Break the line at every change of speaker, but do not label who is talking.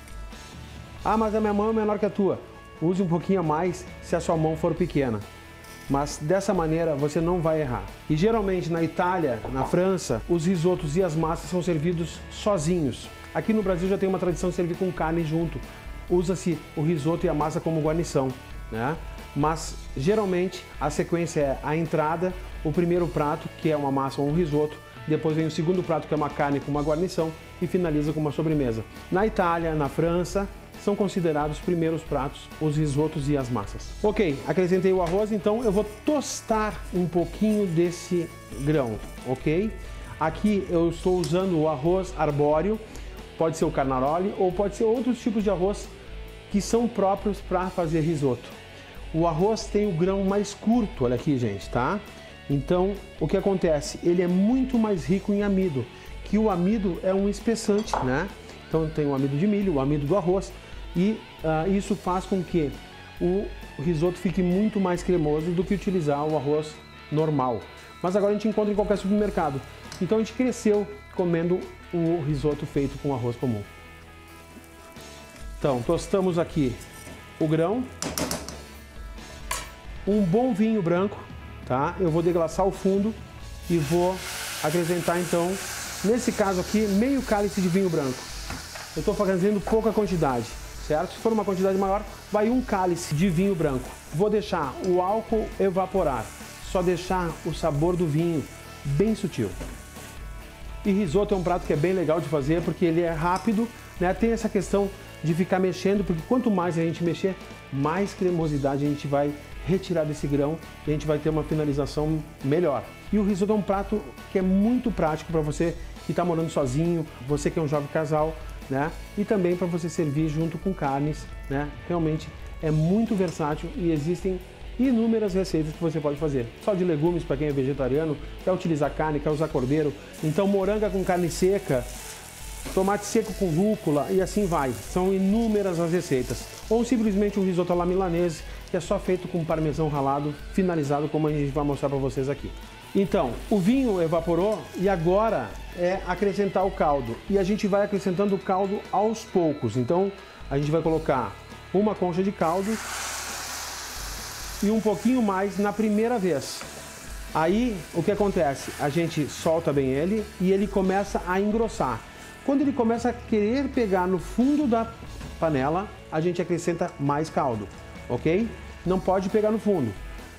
Ah, mas a minha mão é menor que a tua. Use um pouquinho a mais se a sua mão for pequena mas dessa maneira você não vai errar. E geralmente na Itália, na França, os risotos e as massas são servidos sozinhos. Aqui no Brasil já tem uma tradição de servir com carne junto. Usa-se o risoto e a massa como guarnição, né? Mas geralmente a sequência é a entrada, o primeiro prato, que é uma massa ou um risoto, depois vem o segundo prato, que é uma carne com uma guarnição, e finaliza com uma sobremesa. Na Itália, na França, são considerados primeiros pratos os risotos e as massas. Ok, acrescentei o arroz, então eu vou tostar um pouquinho desse grão, ok? Aqui eu estou usando o arroz arbóreo, pode ser o carnaroli ou pode ser outros tipos de arroz que são próprios para fazer risoto. O arroz tem o grão mais curto, olha aqui gente, tá? Então, o que acontece? Ele é muito mais rico em amido, que o amido é um espessante, né? Então tem o amido de milho, o amido do arroz, e uh, isso faz com que o risoto fique muito mais cremoso do que utilizar o arroz normal. Mas agora a gente encontra em qualquer supermercado. Então a gente cresceu comendo o risoto feito com arroz comum. Então, tostamos aqui o grão, um bom vinho branco, tá? Eu vou deglaçar o fundo e vou acrescentar então, nesse caso aqui, meio cálice de vinho branco. Eu estou fazendo pouca quantidade, certo? Se for uma quantidade maior, vai um cálice de vinho branco. Vou deixar o álcool evaporar, só deixar o sabor do vinho bem sutil. E risoto é um prato que é bem legal de fazer porque ele é rápido, né? Tem essa questão de ficar mexendo, porque quanto mais a gente mexer, mais cremosidade a gente vai retirar desse grão e a gente vai ter uma finalização melhor. E o risoto é um prato que é muito prático para você que está morando sozinho, você que é um jovem casal, né? E também para você servir junto com carnes, né? Realmente é muito versátil e existem inúmeras receitas que você pode fazer. Só de legumes para quem é vegetariano, quer utilizar carne, quer usar cordeiro. Então moranga com carne seca, tomate seco com rúcula e assim vai. São inúmeras as receitas. Ou simplesmente um risoto alla milanese, que é só feito com parmesão ralado, finalizado como a gente vai mostrar para vocês aqui. Então, o vinho evaporou e agora é acrescentar o caldo. E a gente vai acrescentando o caldo aos poucos. Então, a gente vai colocar uma concha de caldo e um pouquinho mais na primeira vez. Aí, o que acontece? A gente solta bem ele e ele começa a engrossar. Quando ele começa a querer pegar no fundo da panela, a gente acrescenta mais caldo, ok? Não pode pegar no fundo.